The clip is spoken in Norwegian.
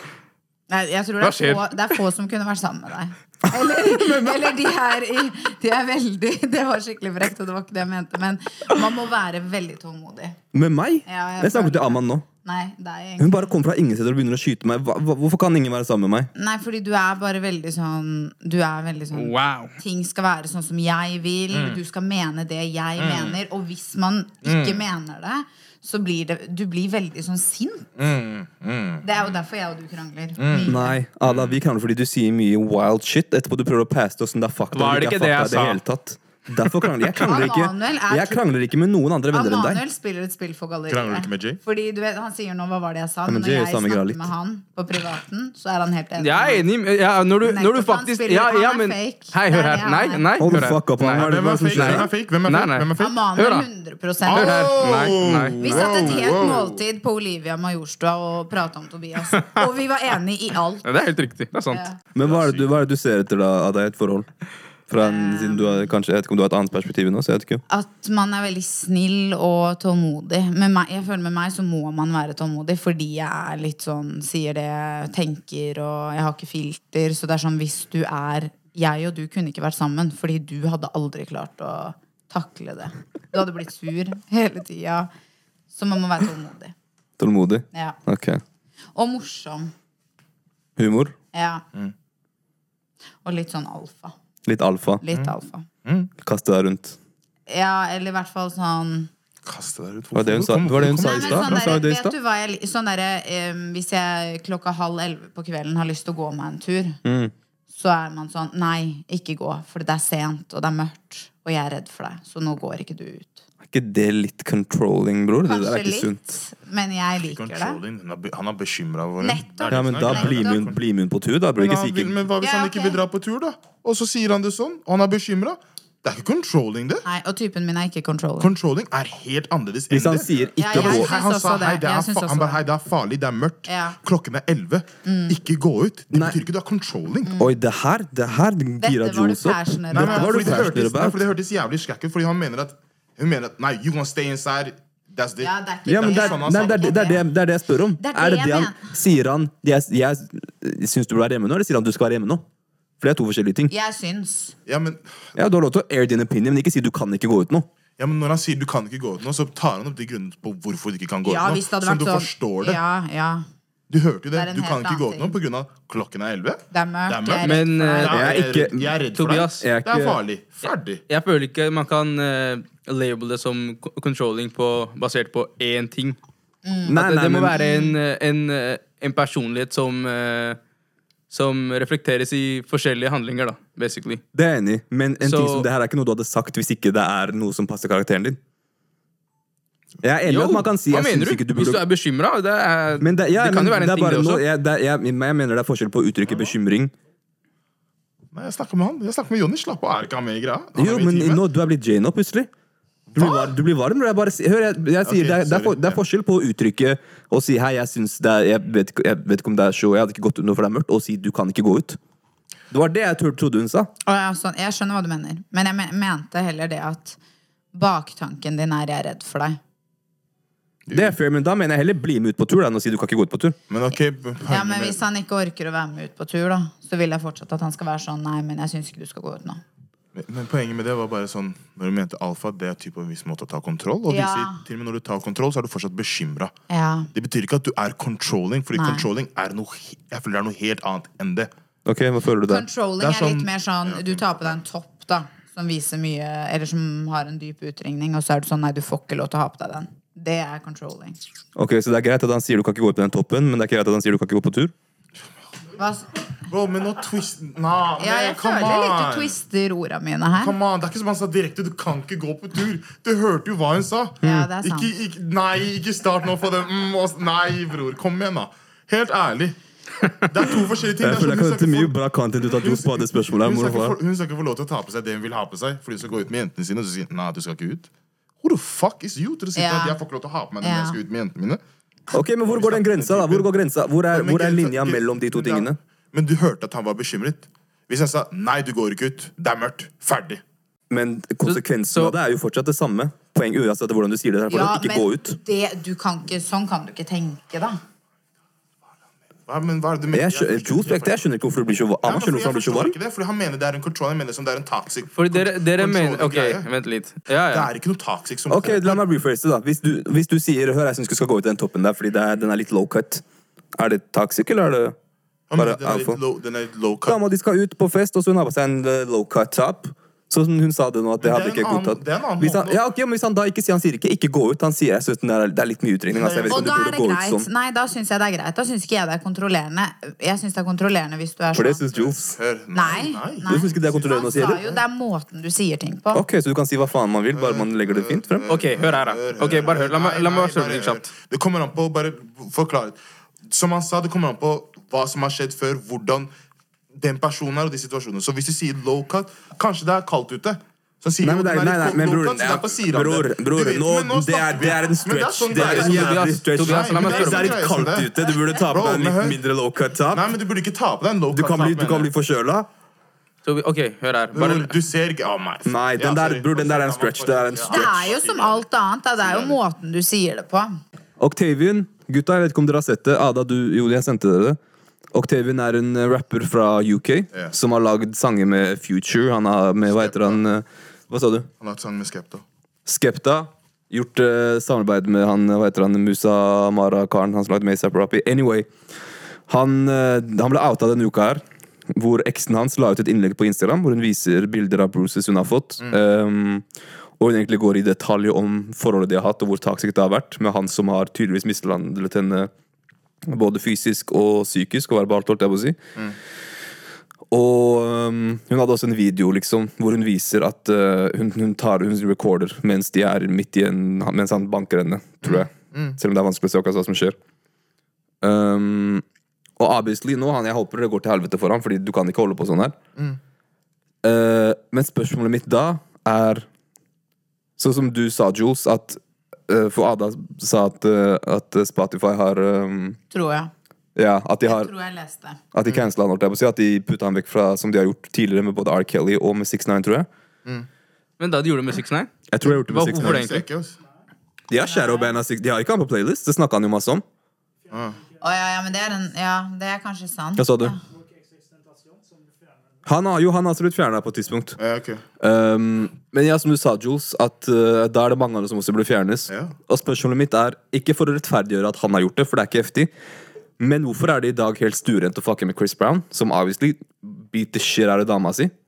Nei, jeg tror det Hva skjer? er, få, det er få som kunne vært sammen med deg. Eller, eller de her i De er veldig Det var skikkelig frekt, og det var ikke det jeg mente. Men man må være veldig tålmodig. Med meg? Ja, jeg jeg snakker til føler- Aman nå. Nei, deg, Hun egentlig. bare kommer fra ingen steder og begynner å skyte meg. Hva, hva, hvorfor kan ingen være sammen med meg? Nei, fordi du er bare veldig sånn Du er veldig sånn Wow. Mm. Ting skal være sånn som jeg vil, du skal mene det jeg mener. Og hvis man ikke Mm. mener det, så blir det Du blir veldig sånn sint. Mm, Det er jo derfor jeg og du krangler. Mye. Nei, Ada, vi krangler fordi du sier mye wild shit etterpå du prøver å passe det og sånn det er fakta. Var det er ikke det fakta i jeg hele tatt. Derfor krangler jeg. Krangler Emanuel ikke, er jeg krangler ikke med noen andre venner enn deg. Emanuel spiller et spill for galleriet. Krangler du ikke med Jay? Fordi du vet, Han sier nå 'hva var det jeg sa', Ja, men men når Jay er jeg samme snakker grad likt. med han på privaten, så er han helt enig. Jeg er enig. med- Ja, når, du, når du Nettopp, han faktisk spiller- ja, ja, han er men, fake. Hei, Det hør er her. det han Nei, er. nei. Hold hør the her. fuck up, Nei. Aman. Hva er det Hvem er som fake? skjer? Hvem er fake? Hvem er Nei, fake? nei. Hvem er fake? Emanuel Hør da. 100 Hør her. Nei, nei. Vi satt et helt Wow, wow. måltid på Olivia Majorstua og prata om Tobias. Og vi var enige i alt. Ja, det er helt riktig. Det er sant. Ja. Men hva er, det du, hva er det du ser etter da, Ada, i et forhold? Fra en, Ehm. siden du har, kanskje, jeg vet ikke om du har et annet perspektiv nå, så jeg vet ikke. At man er veldig snill og tålmodig. Med meg, jeg føler med meg så må man være tålmodig, fordi jeg er litt sånn sier det jeg tenker, og jeg har ikke filter. Så det er sånn hvis du er Jeg og du kunne ikke vært sammen, fordi du hadde aldri klart å takle det. Du hadde blitt sur hele tida. Så man må være tålmodig. Tålmodig? Ja. Ok. Og morsom. Humor? Ja. Og litt sånn alfa. Litt alfa? Litt alfa. Kaste deg rundt? Ja, eller i hvert fall sånn Kaste deg ut. Var det hun sa- var det hun sa Nei, i men stad? sånn Hva sa derre- du i Vet stad? du hva jeg li- Sånn derre em, Hvis jeg klokka halv elleve på kvelden har lyst til å gå meg en tur, Mm. så er man sånn Nei, ikke gå, for det er sent, og det er mørkt, og jeg er redd for deg, så nå går ikke du ut. Er ikke det litt controlling, bror? Det der Kanskje er ikke litt, sunt. men jeg liker det. Controlling. Han er be- Han er bekymra over henne. Nettopp. Det er det Ja, men som er da greia. blir med hun- blir med hun på tur, da. Bør du Men ikke han si vil- ikke Men hva hvis Ja, han ikke ok. vil dra på tur, da? Og så sier han det sånn, og han er bekymra. Det er ikke controlling, det. Nei, og typen min er ikke controller. Controlling er helt annerledes enn Hvis han det. sier Ja, ikke jeg gå synes Hei, han også sa det. hei, det er, Jeg synes fa også han bare, det. hei, det er farlig, det er mørkt. Ja. Mm. Klokken er 11. Ikke gå ut. Det Nei. betyr ikke du er controlling. Oi, det her det her gira Dette var du Jules opp. passionate Nei, men, Hva er fordi du det, hørtes, passionate nei, fordi about? det hørtes jævlig skrekk ut, fordi han mener at Hun mener at Nei, you gonna stay inside. That's it. Ja, det er ikke Ja, men det, er- sånn han nei, sa det, er- det. det, er det, det er det jeg spør om. Det er det er det jeg det han mener. Sier han jeg, jeg syns du burde være hjemme nå, eller sier han du skal være hjemme nå? For det er to forskjellige ting. Jeg syns. Ja, men, Ja, Du har lov til å air din opinion, men ikke si du kan ikke gå ut nå. Mm. ja, men når han sier du kan ikke gå ut nå, så tar han opp de grunnene på hvorfor du ikke kan gå Ja, ut nå. hvis det hadde Som vært du sånn forstår det. Ja, ja. Du hørte jo det. Det er en Du kan helt ikke gå ut annen nå pga. klokken er 11. Det er mørkt. Det er jeg er Men, redd eh, Ja, for deg. Jeg er jeg, er ikke- redd- jeg er redd for Tobias, jeg er deg. Det er ikke- farlig. Ferdig. Jeg føler ikke man kan eh, label det som co- controlling på, basert på én ting. Nei, At det, nei, det men- må være en, eh, en, eh, en personlighet som eh, som reflekteres i forskjellige handlinger, da, basically. Det er jeg enig i, men en ting Så- som det her er ikke noe du hadde sagt hvis ikke det er noe som passer karakteren din. Jeg er enig i at man kan si hva jeg mener synes du? ikke du Hvis du burde er bekymra, det, er- men det, ja, det kan men jo være en det er ting, bare det også. noe- jeg, det, er- jeg, jeg mener det er forskjell på å uttrykke bekymring Nei, jeg snakker med han. Jeg snakker med Jonny. Slapp av. Er ikke han med i greia? Han er Jo, med i men teamet. nå, du er blitt Jane nå, plutselig. Du blir, var, du blir varm. Jeg bare, si- hør, jeg, jeg sier, Ok, det, er, det, er for, sorry. det er forskjell på å uttrykke og si hei, jeg, syns det er, jeg, vet, ikke- jeg vet ikke om det er show, jeg hadde ikke gått ut nå for det er mørkt, og si du kan ikke gå ut. Det var det jeg tro- trodde hun sa. Å, ja, sånn. Jeg skjønner hva du mener, men jeg me- mente heller det at baktanken din er 'jeg er redd for deg'. Det er fair, men da mener jeg heller bli med ut på tur da, enn å si du kan ikke gå ut på tur. Men ok, Ja, poenget Men med- hvis han ikke orker å være med ut på tur, da, så vil jeg fortsatt at han skal være sånn 'nei, men jeg syns ikke du skal gå ut nå'. Men- Men poenget med det var bare sånn Når du mente alfa, det er typ en viss måte å ta kontroll. Og de Ja. sier, til og med når du tar kontroll, så er du fortsatt bekymra. Ja. Det betyr ikke at du er controlling, fordi Nei. controlling er noe, he- jeg føler det er noe helt annet enn det. Ok, hva føler du der? Controlling Det er, er sånn- litt mer sånn du tar på deg en topp da som viser mye, eller som har en dyp utringning, og så er det sånn 'nei, du får ikke lov til å ha på deg den'. Det er controlling. Ok, Så det er greit at han sier du kan ikke gå ut på den toppen, men det er ikke greit at han sier du kan ikke gå på tur? Hva, s- Bro, men nå twist nah, ja, jeg føler litt du twister orda mine her. Come on, Det er ikke som han sa direkte. Du kan ikke gå på tur. Du hørte jo hva hun sa. Ja, det er sant. Ikke, ikke, nei, ikke start nå for det. Mm, og, s- nei, bror. Kom igjen, da. Helt ærlig. Det er to forskjellige ting. Det Jeg er sånn, føler jeg kan hun hente snakker mye for- bra content ut av Johs på det spørsmålet. her, Hun mor skal, og ikke far. få, hun skal ikke få lov til å ta på seg det hun vil ha på seg. Fordi hun skal gå ut med jentene sine og så sier hun, nei, du skal ikke ut. Who the fuck is you? Til å si at Ja. jeg får ikke lov til å ha på meg det Ja. når jeg skal ut med jentene mine. Ok, men Hvor går den grensa, da? Hvor, går grensa? Hvor, er, Men Eh, hvor er grensa- linja gre- mellom de to tingene? Ja. Men du hørte at han var bekymret. Hvis jeg sa nei, du går ikke ut, det er mørkt, ferdig. Men konsekvensen Så- av det er jo fortsatt det samme. Poeng uansett hvordan du sier det. Det er for Ja, at ikke gå men ut. det, du kan ikke, sånn kan du ikke tenke, da. Hva, men hva er det du Jeg, mener? skjø- Jules, på ekte, jeg skjønner ikke hvorfor du blir så varm. Nei, Han men skjønner fordi hvorfor han jeg blir så forstår varm. ikke det, fordi han mener det er en control, han mener som det er en toxic. Fordi dere, dere Kontroll- mener Ok, greie. vent litt. Ja, Det ja. er ikke noe toxic som Ok, La meg rephrase det, da. Hvis du, hvis du sier Hør, jeg syns du skal gå ut den toppen der fordi det er, den er litt low cut. Er det toxic, eller er det Han mener bare den er litt alfa? low- Den er litt low cut. Dama di skal ut på fest, og så hun har på seg en eh, low cut top. Sånn som hun sa det nå, at det Men det hadde er en ikke annen- godtatt. det er en annen Hvis han, måte å- ja, ok, men hvis han da ikke sier han sier ikke 'ikke gå ut', han sier jeg synes den er, det er litt mye utringning. Altså, jeg vet ikke Og om du da er burde det gå greit. ut sånn. Nei, da syns jeg det er greit. Da syns ikke jeg det er kontrollerende. Jeg syns det er kontrollerende hvis du er For det sånn. syns Jules. Hør, Nei. Du syns ikke det er kontrollerende Han å si sa heller? jo det er måten du sier ting på. Ok, så du kan si hva faen man vil, bare man legger det fint frem? Ok, hør her, da. Hør, Ok, bare hør. La meg, Nei, la meg nei, bare spørre bare litt kjapt. hør. Det kommer an på Bare forklar. Som han sa, det kommer an på hva som har skjedd før, hvordan den personen er, og de situasjonene. Så hvis du sier low cut, kanskje det er kaldt ute. Så sier Nei, vi men, jo, det er, den nei, nei, litt men low bror, cut, så derfor sier han bror, det. Du bror vet, nå, men nå det, er, snakker vi. det er en Men det er stretch. sånn Det er en det er. jævlig stretch. Tobias, la meg Det er spørre om- litt kaldt ute. Du burde ta på Bro, deg en litt men hør. mindre low cut Nei, top. men du burde ikke ta på deg en low Du cut. kan bli, da, du kan bli mener jeg. forkjøla. Så vi- Ok, hør her. Bare, Bror, Du ser ikke Å, nei. Nei, den der- bror, den der er en stretch. Det er en Det stretch. er jo som alt annet. Da. Det er jo Mm. måten du sier det på. Octavian, gutta, jeg vet ikke om dere har sett det. Ada, du, jo, jeg sendte dere det. Octavian er en eh, rapper fra UK Ja. som har lagd sanger med Future. Han har med, hva heter han eh, Hva sa du? Han har hatt sang med Skepta. Skepta. Gjort eh, samarbeid med han, eh, hva heter han, Musa Mara-karen han som lagde Mesa Rappi. Anyway, han, eh, han ble outa denne uka her. Hvor eksen hans la ut et innlegg på Instagram hvor hun viser bilder av bruises hun har fått. Um, og hun egentlig går i detalj om forholdet de har hatt, og hvor toxic det har vært. Med han som har tydeligvis mishandlet henne både fysisk og psykisk og verbalt, holdt jeg på å si. Og øhm, hun hadde også en video liksom hvor hun viser at øh, hun, hun tar hun recorder mens de er midt i en han- Mens han banker henne, tror jeg. Selv om det er vanskelig å se akkurat hva som skjer. Øhm, og obviously nå, han, jeg håper det går til helvete for ham, Fordi du kan ikke holde på sånn her. Eh, men spørsmålet mitt da er Sånn som du sa, Jules, at eh, For Ada sa at, eh, at Spotify har øhm, Tror jeg. Ja, at de har Tror jeg leste. at de cancela han, holdt jeg på å si. At de putta han vekk fra som de har gjort tidligere med både R. Kelly og med 69, tror jeg. men da de gjorde det med 6ix9ine? Jeg tror jeg har gjort det Hva- med hvorfor 69. det? Ser ikke oss. De har shadowbanda Six- De har ikke han på playlist, det snakka han jo masse om. Å ja, ja, men det er, en, ja, det er kanskje sant. Hva sa du? Eksistentasjon som du fjerner. Han har jo han har absolutt fjerna på et tidspunkt. Ja, ok. Um, men ja, som du sa, Jules, at uh, da er det mange andre som også burde fjernes. Ja. Og spørsmålet mitt er, ikke for å rettferdiggjøre at han har gjort det, for det er ikke heftig, men hvorfor er det i dag helt stuerent å fucke med Chris Brown, som obviously beat the shit out of dama si?